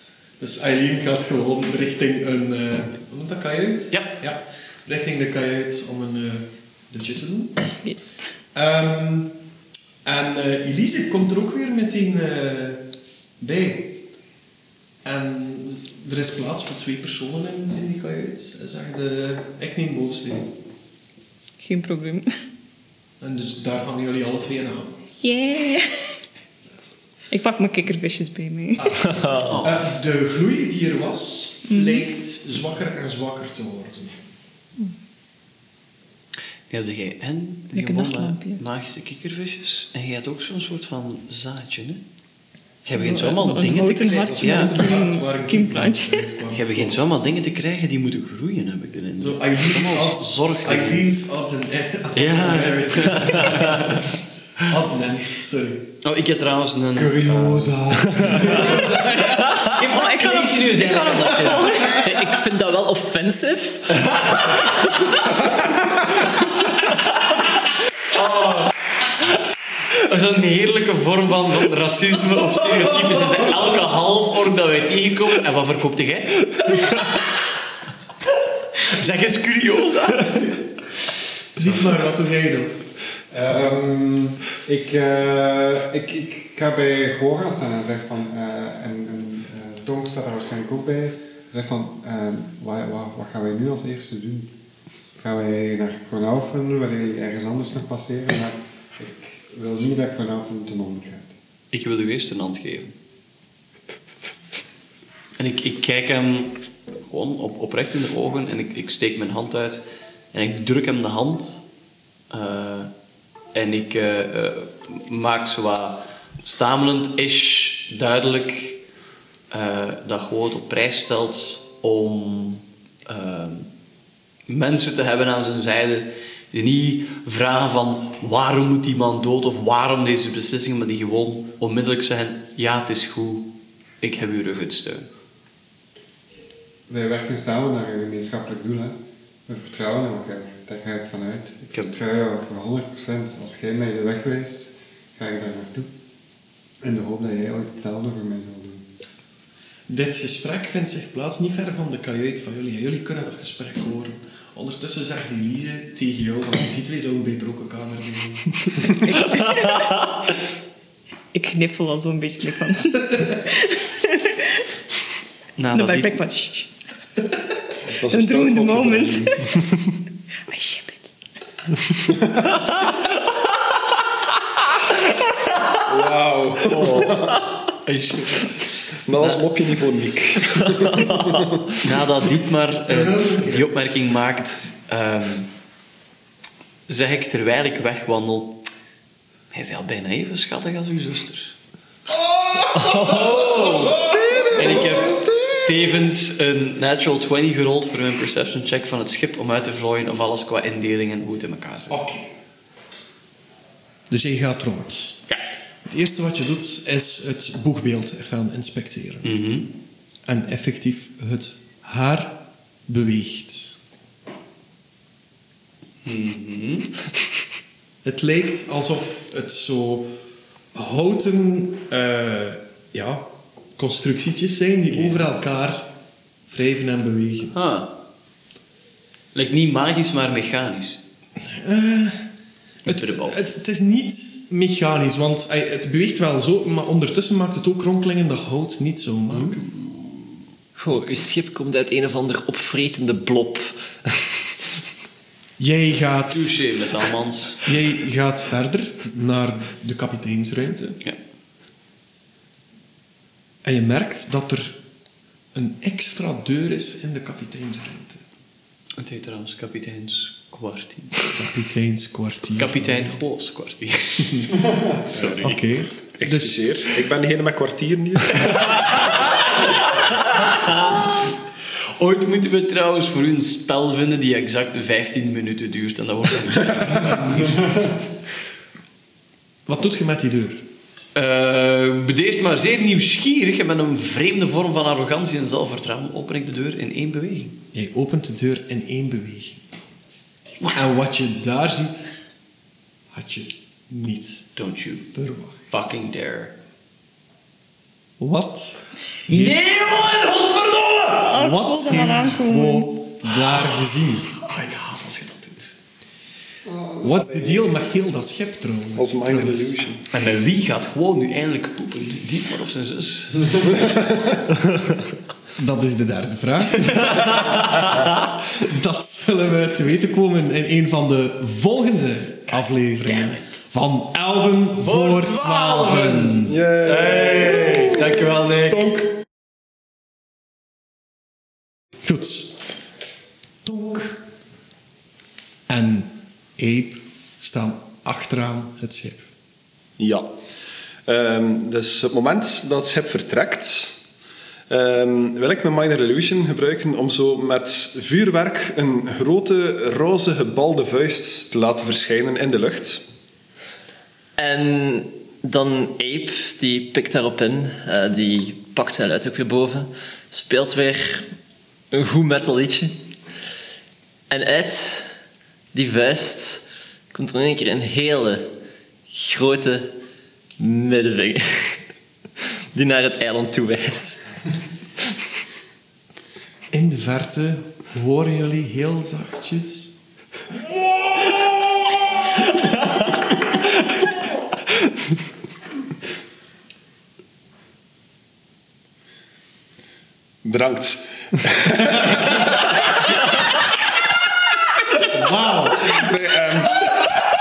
Dus Eileen gaat gewoon richting een... eh hoe noemt dat? Kajuit? Ja. ja. Richting de kajuit om een eh dutje te doen. Yes. Ehm, en eh, Elise komt er ook weer meteen eh, bij. En er is plaats voor twee personen in, in die kajuit. Hij zegt, eh, ik neem bovensteen. Geen probleem. En dus daar hangen jullie alle twee in de hand. Yeah! Ik pak mijn kikkervisjes bij me. Eh, de gloei die er was, lijkt zwakker en zwakker te worden. Nu heb jij en die Lekker gewonde nachtlampje. magische kikkervisjes en jij hebt ook zo'n soort van zaadje, hè? Jij Zo, begint zo eh, allemaal een dingen te houten krijgen. hartje Ja, met een- kindplantje. kindplantje. jij begint zo allemaal dingen te krijgen die moeten groeien, heb ik erin. Zo Eileen's als, zorg. Eileen's als een als Ja. een heritage. Als een end, sorry. Eh, Oh, ik heb trouwens een... Curiosa. Ik vond ik kan nu zijn. idee. Ik vind dat wel offensive. Dat is Oh. een heerlijke vorm van van racisme of stereotypes. En bij elke half ork dat wij tegenkomen. En wat verkoopt jij? Zeg eens curiosa. Niet maar wat doe jij nog? Ehm, ik, eh, ik, ik ga bij Gora staan en zeg van, eh, en, en eh, Tom staat daar waarschijnlijk ook bij. Zeg van, ehm, wa- wa- wat gaan wij nu als eerste doen? Gaan wij naar Kronaufen, willen jullie ergens anders nog passeren? Maar ik wil niet dat Kronaufen ten onder gaat. Ik wil u eerst een hand geven. En ik, ik kijk hem gewoon op, oprecht in de ogen en ik, ik steek mijn hand uit en ik druk hem de hand. eh, En ik eh, eh, maak zo wat stamelend-ish duidelijk eh, dat God op prijs stelt om ehm, mensen te hebben aan zijn zijde die niet vragen van waarom moet die man dood of waarom deze beslissing, maar die gewoon onmiddellijk zeggen ja het is goed, ik heb uw ruggensteun. Wij werken samen naar een gemeenschappelijk doel. Hè. We vertrouwen in elkaar. Daar ga ik vanuit. Ik heb- vertrouw jou voor 100%. Dus als jij mij de weg wijst, ga ik daar naartoe. In de hoop dat jij ooit hetzelfde voor mij zal doen. Dit gesprek vindt zich plaats niet ver van de kajuit van jullie. En jullie kunnen dat gesprek horen. Ondertussen zegt Elise tegen jou van die twee zouden beter ook een kamer nemen. Ik kniffel al zo'n beetje van. Nadat Dan ben ik die- plek van. "Shh, shh." Dat was Een droevende stoutmopje voor moment. hen. I ship it. Wauw. Maar als mopje niet voor Nick. Nadat Dietmar eh, die opmerking maakt, ehm, zeg ik terwijl ik wegwandel: Hij is al bijna even schattig als uw zuster. Oh! En ik heb tevens een natural 20 gerold voor een perception check van het schip om uit te vlooien of alles qua indeling en hoe het in elkaar zit. Oké. Dus je gaat rond. Ja. Het eerste wat je doet is het boegbeeld gaan inspecteren. Mhm. En effectief, het haar beweegt. Mhm. Het lijkt alsof het zo houten eh, ja, constructietjes zijn die over elkaar wrijven en bewegen. Ah. Lijkt niet magisch, maar mechanisch. Eh, Het, Iedere bal. het, het is niet mechanisch, want ey, het beweegt wel zo, maar ondertussen maakt het ook kronkelingen dat hout niet zo maakt. Mhm. Goh, uw schip komt uit een of ander opvretende blob. Jij gaat, Touché met Almans. jij gaat verder naar de kapiteinsruimte. Ja. En je merkt dat er een extra deur is in de kapiteinsruimte. Het heet trouwens kapiteins kwartier. Kapiteinskwartier. Kapitein Goos kwartier. Hm. Oh. Sorry. Oké. Dus Excuseer, ik ben degene met kwartieren hier. Ooit moeten we trouwens voor u een spel vinden die exact 15 minuten duurt. En dat wordt dan- wat doet je met die deur? Eh, Bedeesd maar zeer nieuwsgierig en met een vreemde vorm van arrogantie en zelfvertrouwen open ik de deur in één beweging. Jij opent de deur in één beweging. En wat je daar ziet, had je niet Don't you verwacht. fucking dare. Wat? Nee, man, godverdomme! Ah, ik Wat voelde dat heeft aankomen. Quo daar gezien? Oh, ik haat als je dat doet. Wat is de deal met heel dat schip trouwens? Als Mind Illusion. En met wie gaat gewoon nu eindelijk poepen? Dietmar of zijn zus? Dat is de derde vraag. dat zullen we te weten komen in een van de volgende afleveringen. Van Elven voor Twaalfen. Hey, dankjewel Nick. Goed. Tonk en Ape staan achteraan het schip. Ja. Ehm, dus op het moment dat het schip vertrekt, ehm, wil ik mijn Minor Illusion gebruiken om zo met vuurwerk een grote roze gebalde vuist te laten verschijnen in de lucht. En dan Ape, die pikt daarop in. Eh, die pakt zijn luid ook weer boven. Speelt weer een goed metal liedje. En uit die vuist komt er in één keer een hele grote middenvinger. Die naar het eiland toe wijst. In de verte horen jullie heel zachtjes. Bedankt. Wauw! Nee, ehm.